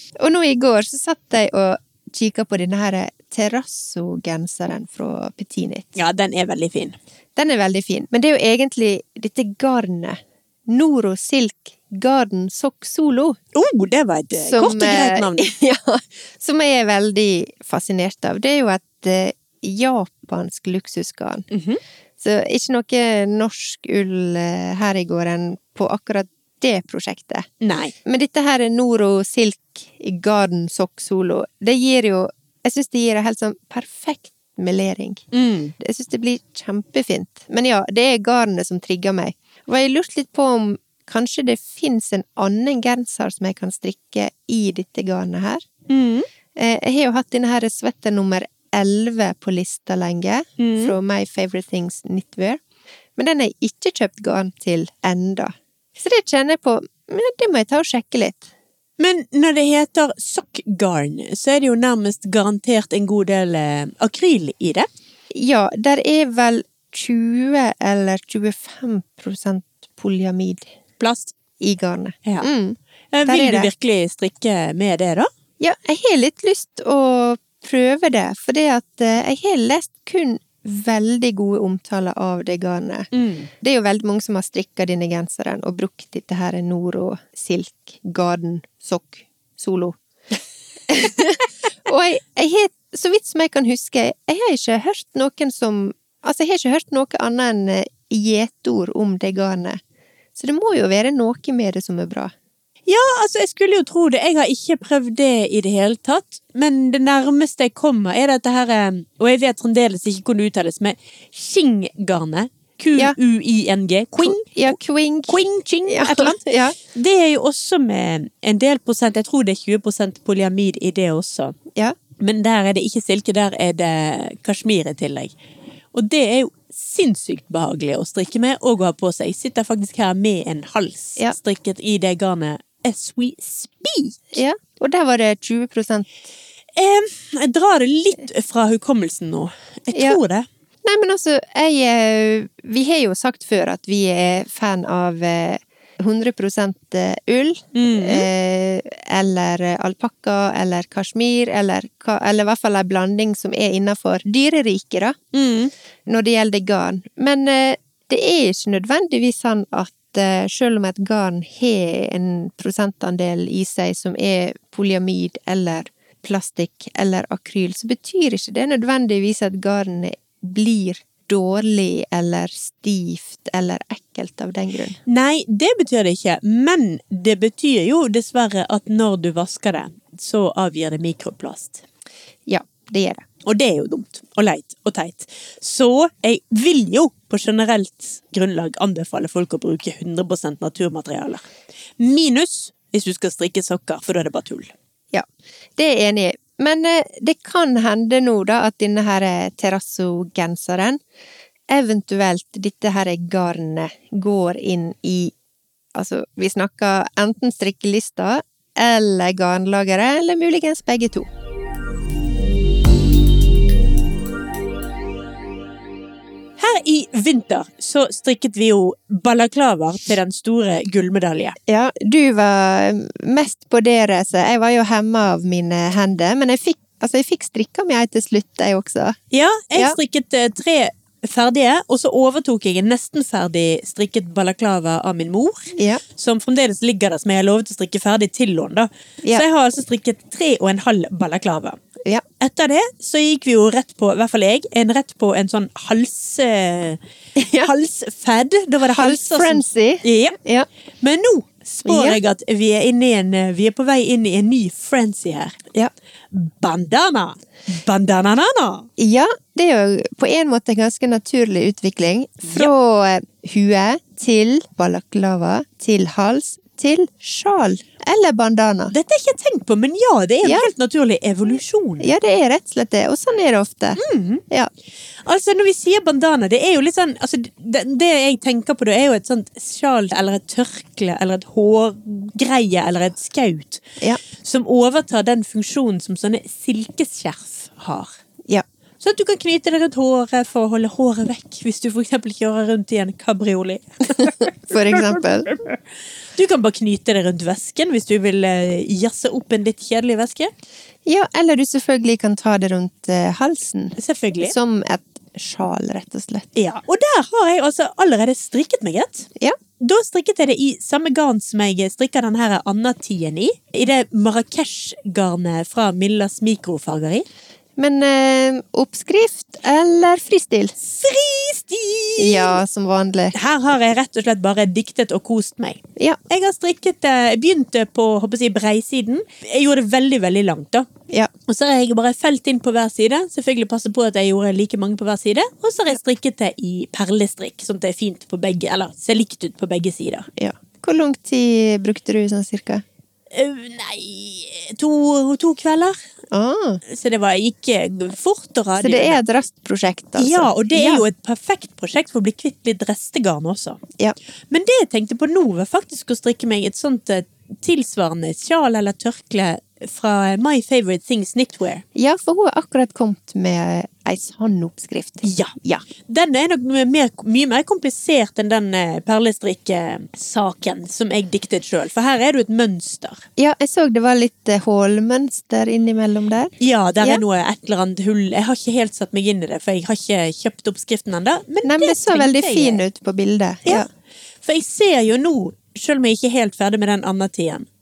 Og nå i går så satt jeg og kikka på denne her terrasso-genseren fra Petinit. Ja, den er veldig fin. Den er veldig fin, men det er jo egentlig dette garnet. Noro Silk Garden Sock Solo. Oh, det var et eh, kort og greit navn. eh, Ja, som jeg er veldig fascinert av. Det er jo et eh, japansk luksusgarn. Mhm. Så ikke noe norsk ull eh, her i gården på akkurat det prosjektet. Nei. Men dette her er Noro Silk Garden Sock Solo. Det gir jo Jeg syns det gir en helt sånn perfekt melering. Mm. Jeg syns det blir kjempefint. Men ja, det er garnet som trigger meg. Og jeg lurte litt på om kanskje det fins en annen genser som jeg kan strikke i dette garnet her. Mm. Eh, Jeg har jo hatt denne her sweater nummer 11 på lista lenge, Mhm. fra My Favorite Things Knitwear. Men den har jeg ikke kjøpt garn til enda. Så det kjenner jeg på, men det må jeg ta og sjekke litt. Men når det heter sokkgarn, så er det jo nærmest garantert en god del eh, akryl i det. Ja, der er vel 20 eller 25 prosent polyamid Plast. i garnet. Ja. Mm. Eh, Der Vil er du det. virkelig strikke med det, da? Ja, jeg har litt lyst å prøve det, for det at eh, jeg har lest kun veldig gode omtaler av det garnet. Det er jo veldig mange som har strikka denne genseren og brukt dette her Noro Silk Garden Sokk Solo. og jeg, jeg har, så vidt som jeg kan huske, jeg har ikke hørt noen som Altså, jeg har ikke hørt noe annet enn eh, gjetord om det garnet. Så det må jo være noe med det som er bra. Ja, altså, jeg skulle jo tro det. Jeg har ikke prøvd det i det hele tatt. Men det nærmeste jeg kommer, er dette her eh, Og jeg vet fremdeles ikke hvordan det uttales, men Qing-garnet. Ja. Q-u-i-n-g. Quing. Ja, Quing. Quing, ching, Ja, et eller annet. Ja. Det er jo også med en del prosent, jeg tror det er 20 polyamid i det også. ja. Men der er det ikke silke, der er det kasjmir i tillegg. Og det er jo sinnssykt behagelig å strikke med og å ha på seg. Jeg sitter faktisk her med en hals Ja. strikket i det garnet. as we speak. Ja. Og der var det 20 Eh, jeg drar det litt fra hukommelsen nå. Jeg Ja. tror det. Nei, men altså, jeg eh, Vi har jo sagt før at vi er fan av eh, 100 ull. Mhm. Mm. eh, Eller alpakka eller kasjmir, eller, hva- eller i hvert fall en blanding som er innenfor dyreriket, da, Mm. når det gjelder garn. Men eh, det er ikke nødvendigvis sånn at eh, selv om et garn har en prosentandel i seg som er polyamid eller plastikk eller akryl, så betyr ikke det nødvendigvis at garnet blir dårlig eller stivt eller ekkelt av den grunn. Nei, det betyr det ikke. Men det betyr jo dessverre at når du vasker det, så avgir det mikroplast. Ja, det gjør det. Og det er jo dumt og leit og teit. Så jeg vil jo på generelt grunnlag anbefale folk å bruke 100 naturmaterialer. Minus hvis du skal strikke sokker, for da er det bare tull. Ja, det er jeg enig i. Men eh, det kan hende nå, da, at denne her eh, terrassogenseren, eventuelt dette her garnet, går inn i Altså, vi snakker enten strikkelista eller garnlageret, eller muligens begge to. Her i vinter så strikket vi jo balaklavaer til den store gullmedalje. Ja, du var eh, mest på det racet. Jeg var jo hemma av mine hender, men jeg fikk, altså, jeg fikk strikka mi ei til slutt, jeg også. Ja, jeg Ja. strikket eh, tre ferdige, og så overtok jeg en nesten ferdig strikket balaklava av min mor. Ja. Som fremdeles ligger der, som jeg har lovet å strikke ferdig til lån. da. Ja. Så jeg har altså strikket tre og en halv balaklava. ja. Etter det så gikk vi jo rett på, i hvert fall jeg, en rett på en sånn hals... eh, Ja. Halsfad. Da var det halser som- Halsfrenzy. Ja. Ja. Men nå spår Ja. jeg at vi er, inne i en, eh, vi er på vei inn i en ny frenzy her. ja. Bandana! Bandananana! Ja, det er jo på en måte en ganske naturlig utvikling. Fra eh, hue til balaklava, til hals, til sjal eller bandana. Dette har jeg ikke tenkt på, men ja, det er en Ja. helt naturlig evolusjon. Ja, det er rett og slett det, og sånn er det ofte. Ja. Altså, når vi sier bandana, det er jo litt sånn altså, det, det jeg tenker på, det er jo et sånt sjal eller et tørkle eller et hårgreie eller et skaut Ja. som overtar den funksjonen som sånne silkeskjerf har. ja. Sånn at du kan knyte det rundt håret for å holde håret vekk hvis du for eksempel kjører rundt i en kabriolet. For eksempel. Du kan bare knyte det rundt vesken hvis du vil eh, jazze opp en litt kjedelig veske. Ja, eller du selvfølgelig kan ta det rundt eh, halsen. Selvfølgelig. Som et sjal, rett og slett. Ja, og der har jeg altså allerede strikket meg et. Ja. Da strikket jeg det i samme garn som jeg strikker den her Anna-tien i. I det Marrakech-garnet fra Millas mikrofargeri. Men eh, oppskrift eller fristil? Fristil! Ja, som vanlig. Her har jeg rett og slett bare diktet og kost meg. Ja. Jeg har strikket det, jeg begynte på håper jeg, breisiden. Jeg gjorde det veldig, veldig langt da. Ja. Og så har jeg bare felt inn på hver side, selvfølgelig passet på at jeg gjorde like mange på hver side. Og så har jeg strikket det i perlestrikk, sånn at det er fint på begge, eller ser likt ut på begge sider. ja. Hvor lang tid brukte du sånn cirka? Eh, Nei to, to kvelder. Ah. Så det var, gikk eh, fort og Så radig. det er et raskt prosjekt, altså? Ja, og det er Ja. jo et perfekt prosjekt for å bli kvitt litt restegarn også. Ja. Men det jeg tenkte på nå, var faktisk å strikke meg et sånt eh, tilsvarende sjal eller tørkle fra eh, My Favorite Things Knitwear. ja, for hun har akkurat kommet med ei sånn oppskrift. Ja. Ja. Den er nok mye mer, mye mer komplisert enn den eh, perlestrikkesaken som jeg diktet sjøl, for her er det jo et mønster. Ja, jeg så det var litt eh, hålmønster innimellom der. Ja, der Ja. er noe et eller annet hull. Jeg har ikke helt satt meg inn i det, for jeg har ikke kjøpt oppskriften ennå. Men Nei, men det så tenkte veldig jeg- eh, fin ut på bildet. Ja. For jeg ser jo nå, selv om jeg ikke er helt ferdig med den andre tiden,